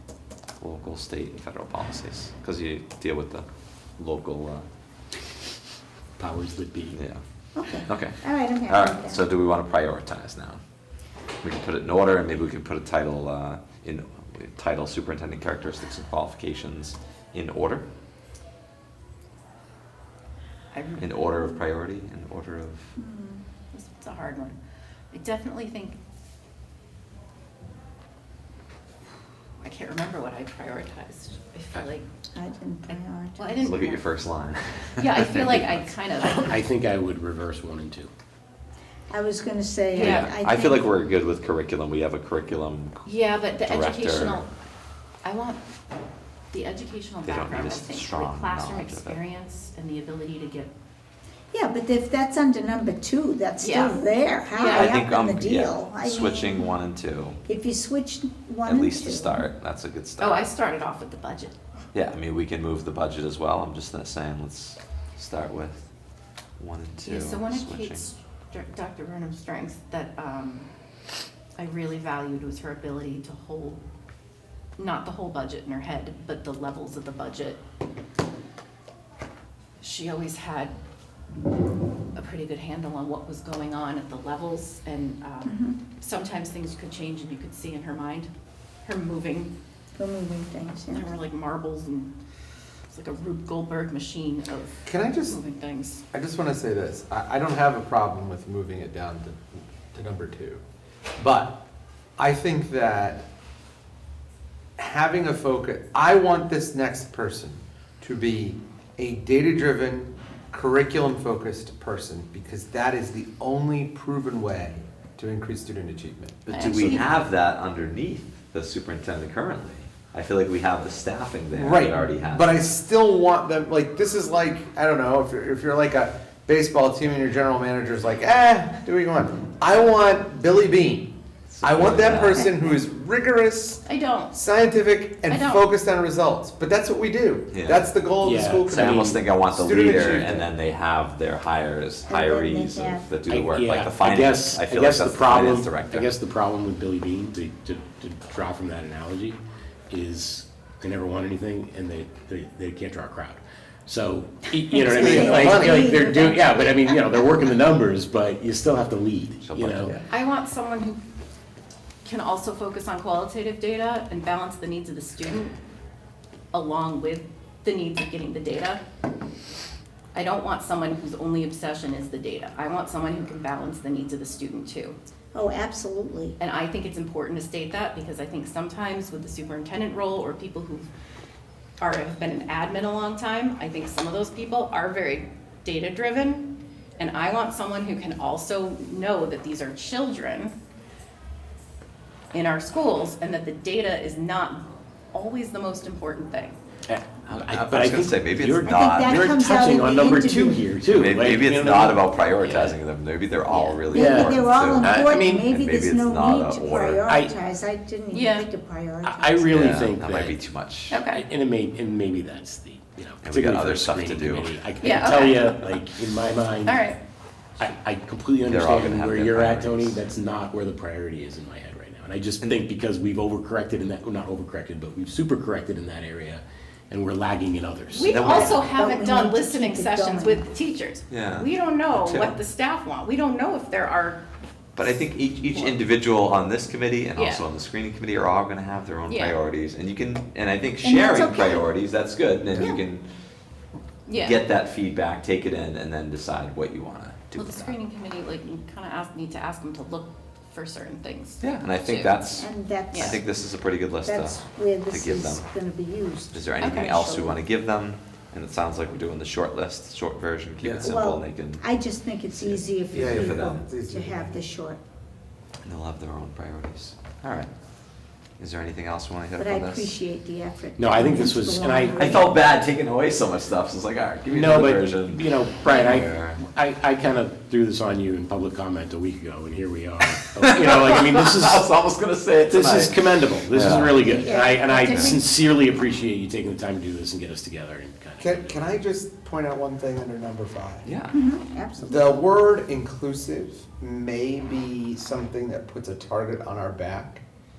local, state, and federal policies, because you deal with the local, uh, powers that be. yeah. okay. Okay. All right, I'm happy with All that. right, so do we want to prioritize now? We can put it in order, and maybe we can put a title, uh, in, title superintendent characteristics and qualifications in order, in order of priority, in order of, Hmm, This one's a hard one. I definitely think, I can't remember what I prioritized. I feel like, I didn't prioritize. Well, I didn't- look at your first line. yeah, I feel like I kind of, I think I would reverse one and two. I was gonna say, I, I Yeah, think. I feel like we're good with curriculum, we have a curriculum, yeah, but the Director. educational, I want the educational They don't need background, I a s- think, for strong the classroom knowledge of it. experience and the ability to get, Yeah, but if that's under number two, that's still Yeah. there, Yeah. high I think, up in um, the deal. yeah, I switching mean, one and two, If you switch one at and least to two- start, that's a good start. oh, I started off with the budget. Yeah, I mean, we can move the budget as well, I'm just not saying, let's start with one and two, Yeah, so one of switching. Kate's, Dr. Burnham's strengths that um, I really valued was her ability to hold, not the whole budget in her head, but the levels of the budget. She always had a pretty good handle on what was going on at the levels, and um, sometimes things could change and you could see in her mind, her moving, Removing things, there were yeah. like marbles and it's like a Rube Goldberg machine of Can I just, moving things. I just want to say this. I, I don't have a problem with moving it down to, to number two. But I think that having a focus, I want this next person to be a data-driven, curriculum-focused person because that is the only proven way to increase student achievement. But do we Actually- have that underneath the superintendent currently? I feel like we have the staffing there Right. that already has. But I it. still want them, like, this is like, I don't know, if you're, if you're like a baseball team and your general manager's like, eh, do what you want. I want Billy Bean. I want that person who is rigorous, I don't. scientific, I and don't. focused on results. But that's what we do. Yeah. That's the goal of the Yeah. school So I almost committee. think I want the Student leader achievement. and then they have their hires, And then they hirees have- of- that do the I- work, yeah, like the I guess- finance, I I feel like guess the that's the finance problem- director. I guess the problem with Billy Bean, to, to, to draw from that analogy, is they never won anything and they, they, they can't draw a crowd. So, y- you know what I mean? Yeah, Like, money. like they're doing, yeah, but I mean, you know, they're working the numbers, but you still have to lead, Somebody, you know? yeah. I want someone who can also focus on qualitative data and balance the needs of the student along with the needs of getting the data. I don't want someone whose only obsession is the data. I want someone who can balance the needs of the student too. Oh, absolutely. And I think it's important to state that because I think sometimes with the superintendent role or people who are, have been an admin a long time, I think some of those people are very data-driven. And I want someone who can also know that these are children in our schools and that the data is not always the most important thing. I- I was Uh, but gonna think say, maybe it's you're- not- I think that You're comes out touching in on the number two interview. here too. Maybe, like, maybe you it's know, not about prioritizing them, maybe they're all Yeah. really Maybe important they're all too. I- I mean- important, maybe And there's maybe no it's not need to a order. I- prioritize, I didn't Yeah. even think to prioritize. I I really Yeah, think that. That might be too much. Okay. And it may, and maybe that's the, you know, And we got particularly for other a stuff to screening do. committee. I I Yeah, can tell okay. you, like, in my mind. Mm-hmm. All right, I, I completely They're all gonna understand have where their you're at, Tony. priorities. That's not where the priority is in my head right now. And I just think because we've overcorrected in that, well, not overcorrected, but we've supercorrected in that area and we're lagging in others. we Then we- also But haven't we done need to listening keep it sessions going. with the teachers. Yeah. We don't know Too. what the staff want, we don't know if there are But I think each, each individual on this committee and Yeah. also on the screening committee are all gonna have their own Yeah. priorities, and you can, and I think And that's sharing okay. priorities, that's good, and Yeah. you can Yeah. get that feedback, take it in, and then decide what you wanna do Well, the with that. screening committee, like, you kind of ask, need to ask them to look for certain things. Yeah, and I think too. that's, And I that's, think this is a pretty good list that's to, where to this give is them. gonna be used. Is there anything Okay. else we wanna give them? And it sounds like we're doing the short list, short version, keep Yeah. it simple, and Well, they can, I just think it's easier for Yeah, yeah, for people them. It's to easier. have the short, and they'll have their own priorities. Alright. Is there anything else we wanna hit but up I on this? appreciate the effort. No, I think this was- and I- I felt bad taking away so much stuff, so it's like, alright, give me No, another but, version. you know, Brian, Yeah. I, I, I kind of threw this on you in public comment a week ago and here we are. You know, like, I mean, this is, I was almost gonna say it this is tonight. commendable. This is Yeah. really good. And I, and I Yeah. sincerely appreciate you taking the time to do this and get us together and kind of. Can, can I just point out one thing under number five? Yeah. Mm-hmm. Mhm, Absolutely. The word inclusive may be something that puts a target on our back